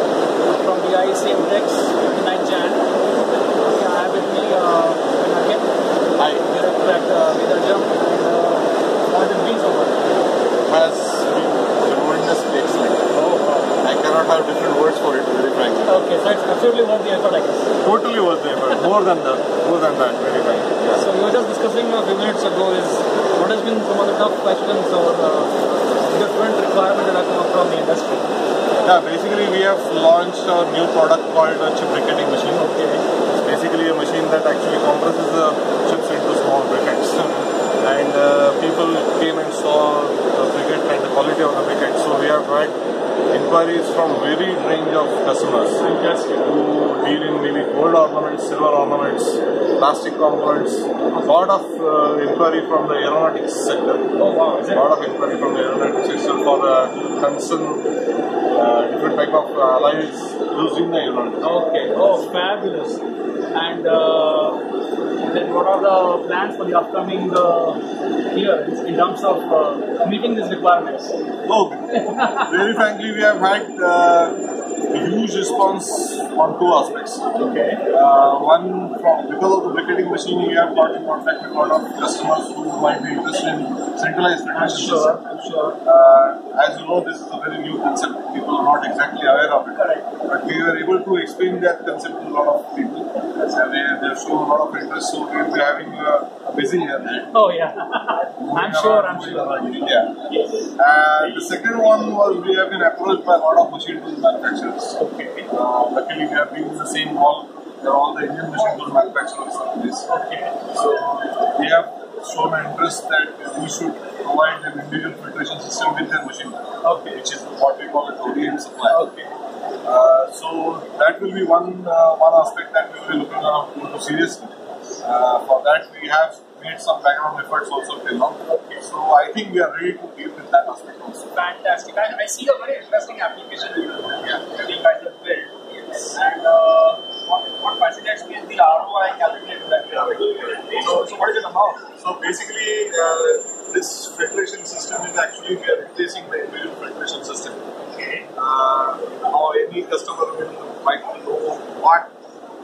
IEC IMTEX 29 Jan. I have with me uh, Nakin, Hi. director at uh, Veeraja, and uh, how has it been so far? has been tremendously excellent. Oh, wow. I cannot have different words for it, very frankly. Okay, so it's absolutely worth the effort, I guess. Totally worth the effort. More than that. More than that, very frankly. Yeah. So we were just discussing a few minutes ago is what has been some of the tough questions or uh, different requirements that have come up from the industry. Yeah, basically we have launched a new product called a chip briquetting machine. Okay. It's basically a machine that actually compresses the chips into small briquettes. And uh, people came and saw the briquette and the quality of the briquette. So we have had inquiries from varied range of customers who deal in maybe gold ornaments, silver ornaments, plastic components. A lot of uh, inquiry from the aeronautics sector. Oh wow, A lot of inquiry from the aeronautics sector for the concern, uh, different type of alloys used in the aeronautics. Okay. Oh, fabulous. And uh, then what are the plans for the upcoming uh, year in terms of uh, meeting these requirements? Oh, very frankly, we have had uh, huge response on two aspects. Okay. Uh, one, from because of the briquetting machine, we have got in contact with a lot of customers who might be interested in centralized filtration Sure. I'm sure. Uh, as you know, this is a very new concept. People are not exactly aware of it. Correct. But we were able to explain that concept to a lot of people. And they, they show a lot of interest. So we'll be having a busy year. Oh yeah. I'm sure. I'm sure. Yeah. Yes. And the second one was we have been approached by a lot of machine tool manufacturers. Okay. Uh, luckily, we have been in the same hall where all the Indian machine tool manufacturers placed. Okay. So we have shown an interest that we should provide an individual filtration system with their machine, Okay. which is what we call it ODM supply. Okay. Uh, so that will be one uh, one aspect that we will be looking at into seriously. Uh, for that, we have made some background efforts also till now. Okay. So I think we are ready to deal with that aspect also. Fantastic. I, I see a very interesting application yeah. that you guys have built. And uh, what, what facilitates is the ROI calculator that you have. So, so what is it about? So basically, uh, this filtration system is actually we are replacing the individual filtration system. Okay. Uh, now any customer will to know what